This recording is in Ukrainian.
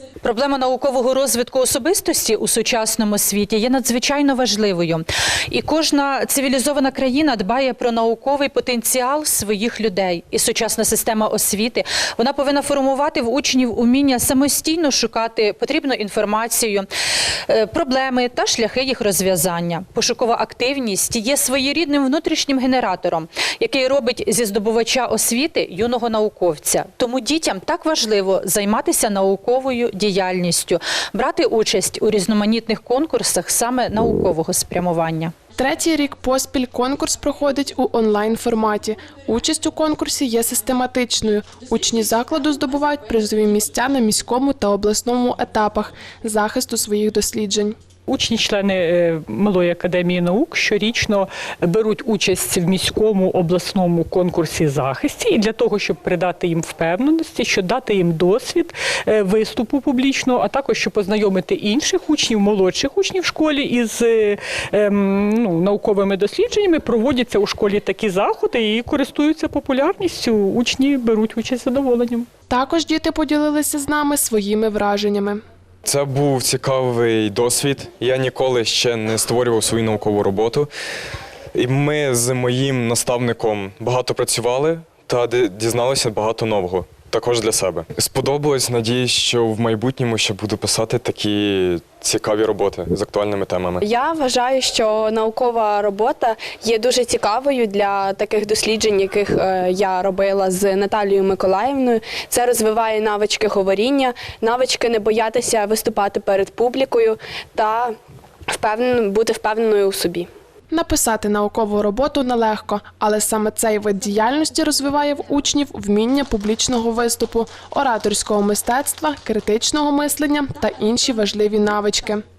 Проблема наукового розвитку особистості у сучасному світі є надзвичайно важливою. І кожна цивілізована країна дбає про науковий потенціал своїх людей. І сучасна система освіти вона повинна формувати в учнів уміння самостійно шукати потрібну інформацію, е, проблеми та шляхи їх розв'язання. Пошукова активність є своєрідним внутрішнім генератором, який робить зі здобувача освіти юного науковця. Тому дітям так важливо займатися науковою діяльністю, брати участь у різноманітних конкурсах саме наукового спрямування. Третій рік поспіль конкурс проходить у онлайн форматі. Участь у конкурсі є систематичною. Учні закладу здобувають призові місця на міському та обласному етапах захисту своїх досліджень. Учні, члени е, Малої академії наук щорічно беруть участь в міському обласному конкурсі захисті, і для того, щоб придати їм впевненості, щоб дати їм досвід е, виступу публічного, а також щоб познайомити інших учнів, молодших учнів в школі із е, ем, ну, науковими дослідженнями, проводяться у школі такі заходи і користуються популярністю. Учні беруть участь задоволенням. Також діти поділилися з нами своїми враженнями. Це був цікавий досвід. Я ніколи ще не створював свою наукову роботу. І ми з моїм наставником багато працювали та дізналися багато нового. Також для себе. Сподобалось, надіюсь, що в майбутньому ще буду писати такі цікаві роботи з актуальними темами. Я вважаю, що наукова робота є дуже цікавою для таких досліджень, яких е, я робила з Наталією Миколаївною. Це розвиває навички говоріння, навички не боятися виступати перед публікою та впевнен, бути впевненою у собі. Написати наукову роботу нелегко, але саме цей вид діяльності розвиває в учнів вміння публічного виступу, ораторського мистецтва, критичного мислення та інші важливі навички.